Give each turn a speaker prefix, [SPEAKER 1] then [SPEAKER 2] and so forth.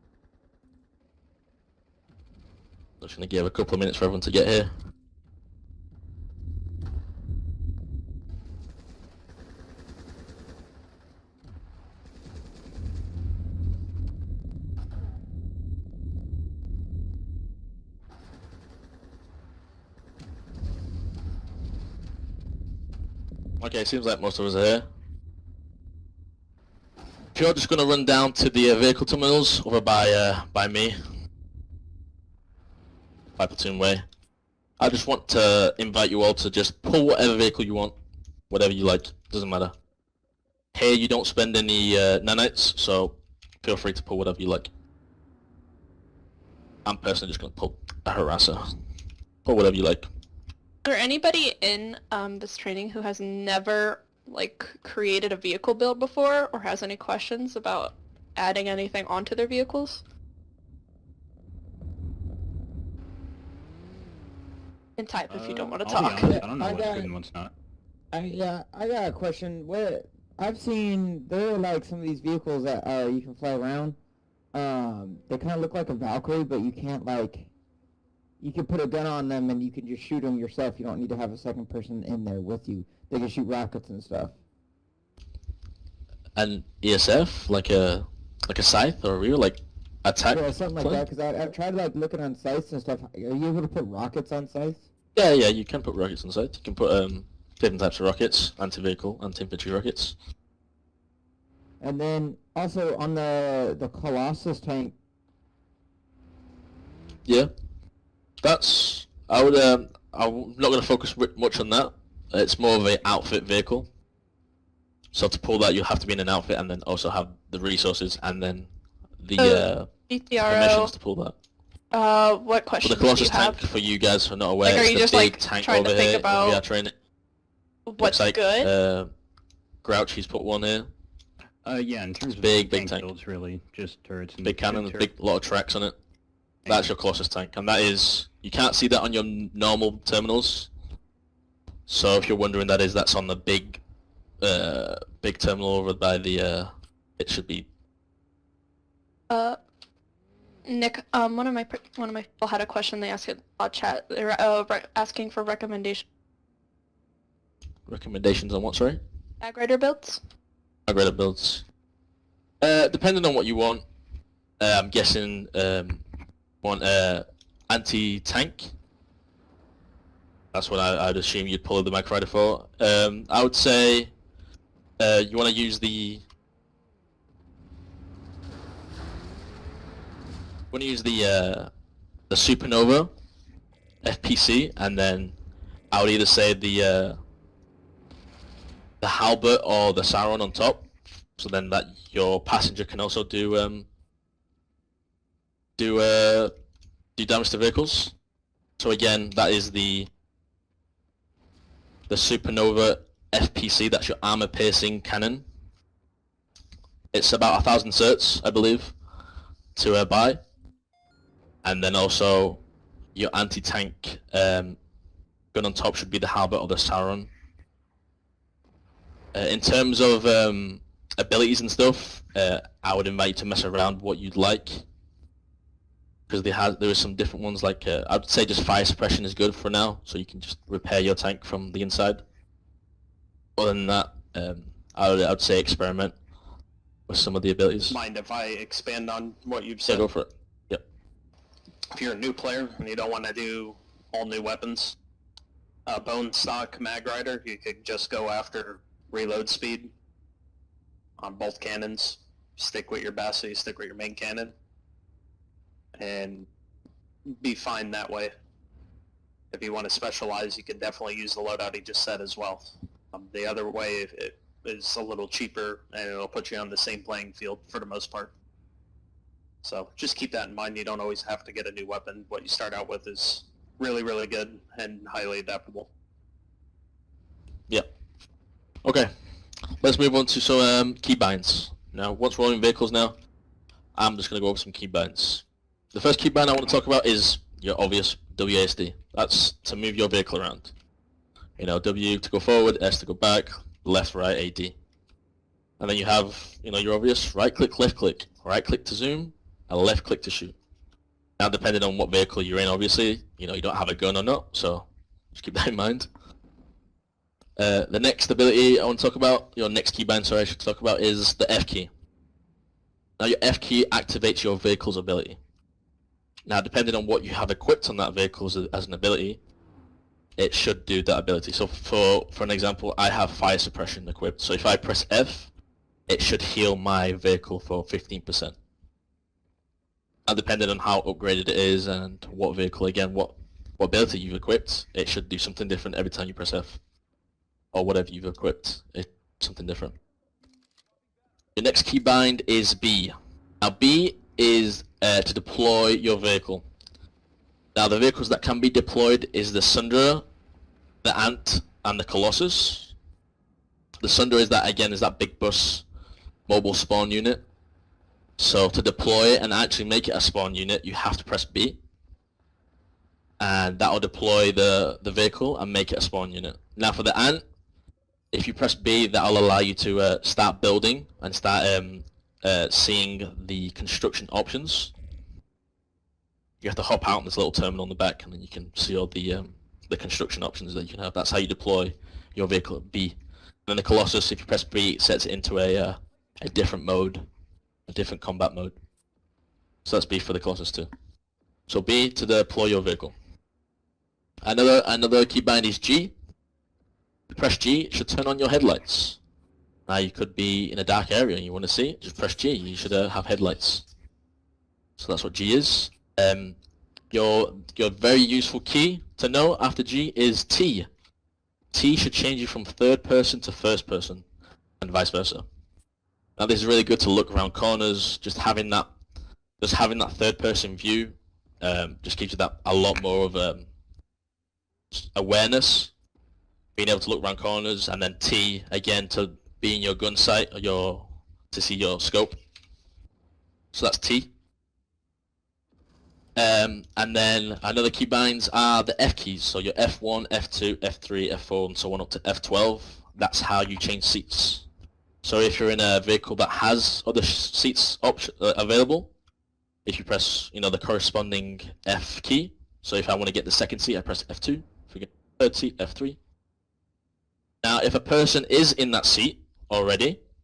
[SPEAKER 1] Just gonna give a couple of minutes for everyone to get here. Okay, seems like most of us are here. You're just gonna run down to the uh, vehicle terminals over by uh, by me, by Platoon Way, I just want to invite you all to just pull whatever vehicle you want, whatever you like, doesn't matter. Here you don't spend any uh, nanites, so feel free to pull whatever you like. I'm personally just gonna pull a harasser. Pull whatever you like.
[SPEAKER 2] Is there anybody in um, this training who has never like created a vehicle build before or has any questions about adding anything onto their vehicles? And type if you don't want to
[SPEAKER 3] Uh,
[SPEAKER 2] talk.
[SPEAKER 3] honest, I don't know
[SPEAKER 4] I
[SPEAKER 3] what's
[SPEAKER 4] got-
[SPEAKER 3] good and what's not.
[SPEAKER 4] I, yeah, I got a question. What I've seen, there are like some of these vehicles that uh, you can fly around. Um, they kind of look like a Valkyrie, but you can't like. You can put a gun on them and you can just shoot them yourself. You don't need to have a second person in there with you. They can shoot rockets and stuff.
[SPEAKER 1] An ESF, like a like a scythe or a real like attack.
[SPEAKER 4] Yeah, something like
[SPEAKER 1] plane?
[SPEAKER 4] that. Because I've tried like looking on sites and stuff. Are you able to put rockets on Scythes?
[SPEAKER 1] Yeah, yeah, you can put rockets on Scythe. You can put um different types of rockets, anti-vehicle, anti-infantry rockets.
[SPEAKER 4] And then also on the the Colossus tank,
[SPEAKER 1] Yeah, that's I would um I'm not going to focus much on that. It's more of a outfit vehicle. So to pull that, you have to be in an outfit and then also have the resources and then the
[SPEAKER 2] Oh,
[SPEAKER 1] uh, permissions to pull that.
[SPEAKER 2] uh, what
[SPEAKER 1] For
[SPEAKER 2] questions
[SPEAKER 1] the
[SPEAKER 2] do you
[SPEAKER 1] Colossus tank,
[SPEAKER 2] have?
[SPEAKER 1] for you guys who are not aware,
[SPEAKER 2] Like, are you just, like,
[SPEAKER 1] tank
[SPEAKER 2] trying to
[SPEAKER 1] over
[SPEAKER 2] think about
[SPEAKER 1] we are training.
[SPEAKER 2] What's
[SPEAKER 1] Looks like,
[SPEAKER 2] good?
[SPEAKER 1] Uh, Grouchy's put one here.
[SPEAKER 3] Uh, yeah, in terms of
[SPEAKER 1] big, big
[SPEAKER 3] tank
[SPEAKER 1] tank.
[SPEAKER 3] builds, really, just turrets and
[SPEAKER 1] Big cannon,
[SPEAKER 3] turret-
[SPEAKER 1] big lot of tracks on it. That's your Colossus tank, and that is you can't see that on your normal terminals. So if you're wondering, that is that's on the big, uh, big terminal over by the. Uh, it should be.
[SPEAKER 2] Uh, Nick, um, one of my one of my people had a question. They asked it on chat. They're uh, re- asking for recommendation
[SPEAKER 1] Recommendations on what, sorry?
[SPEAKER 2] ag rider builds.
[SPEAKER 1] Upgraded builds. Uh, depending on what you want, uh, I'm guessing um, want uh, anti-tank. That's what I, I'd assume you'd pull the Mag Rider for. Um, I would say uh, you want to use the. Want to use the uh, the Supernova FPC, and then I would either say the uh, the halberd or the Saron on top, so then that your passenger can also do um do uh do damage to vehicles. So again, that is the the Supernova FPC. That's your armor piercing cannon. It's about a thousand certs, I believe, to uh, buy, and then also your anti-tank um, gun on top should be the halberd or the Saron. Uh, in terms of um, abilities and stuff, uh, I would invite you to mess around what you'd like. Because they have, there are some different ones like, uh, I'd say just fire suppression is good for now, so you can just repair your tank from the inside. Other than that, um, I would, I would say experiment with some of the abilities.
[SPEAKER 5] Mind if I expand on what you've
[SPEAKER 1] Yeah,
[SPEAKER 5] said?
[SPEAKER 1] go for it. Yep.
[SPEAKER 5] If you're a new player and you don't want to do all new weapons, uh, bone stock mag rider, you could just go after reload speed on both cannons. Stick with your Bassi, stick with your main cannon, and be fine that way. If you want to specialize, you can definitely use the loadout he just said as well. Um, the other way it is a little cheaper and it'll put you on the same playing field for the most part. So just keep that in mind. You don't always have to get a new weapon. What you start out with is really, really good and highly adaptable.
[SPEAKER 1] Yep. Okay. Let's move on to some um, keybinds. Now, once we're in vehicles now, I'm just going to go over some keybinds. The first keybind I want to talk about is your obvious WASD. That's to move your vehicle around. You know, W to go forward, S to go back, left, right, AD. and then you have, you know, your obvious right click, left click, right click to zoom, and left click to shoot. Now, depending on what vehicle you're in, obviously, you know, you don't have a gun or not, so just keep that in mind. Uh, the next ability I want to talk about, your next keybind, sorry, I should talk about, is the F key. Now, your F key activates your vehicle's ability. Now, depending on what you have equipped on that vehicle as, as an ability, it should do that ability. So, for for an example, I have fire suppression equipped. So, if I press F, it should heal my vehicle for 15%. Now, depending on how upgraded it is and what vehicle, again, what, what ability you've equipped, it should do something different every time you press F. Or whatever you've equipped, it's something different. Your next keybind is B. Now, B is uh, to deploy your vehicle. Now, the vehicles that can be deployed is the Sunderer, the Ant, and the Colossus. The Sunderer is that, again, is that big bus mobile spawn unit. So to deploy it and actually make it a spawn unit, you have to press B. And that'll deploy the, the vehicle and make it a spawn unit. Now for the ant, if you press B, that'll allow you to uh, start building and start um, uh, seeing the construction options. You have to hop out in this little terminal in the back and then you can see all the um, the construction options that you can have. That's how you deploy your vehicle at B. And then the Colossus, if you press B, it sets it into a, uh, a different mode, a different combat mode. So that's B for the Colossus too. So B to deploy your vehicle. Another another keybind is G. Press G, it should turn on your headlights. Now you could be in a dark area and you want to see it, just press G. You should uh, have headlights. So that's what G is. Um, your your very useful key to know after G is T. T should change you from third person to first person, and vice versa. Now this is really good to look around corners. Just having that, just having that third person view, um, just gives you that a lot more of um, awareness. Being able to look around corners, and then T again to be in your gun sight or your to see your scope. So that's T. Um, and then another key binds are the F keys. So your F1, F2, F3, F4, and so on up to F12. That's how you change seats. So if you're in a vehicle that has other seats option, uh, available, if you press, you know, the corresponding F key. So if I want to get the second seat, I press F2. If I get third seat, F3. Now, if a person is in that seat already,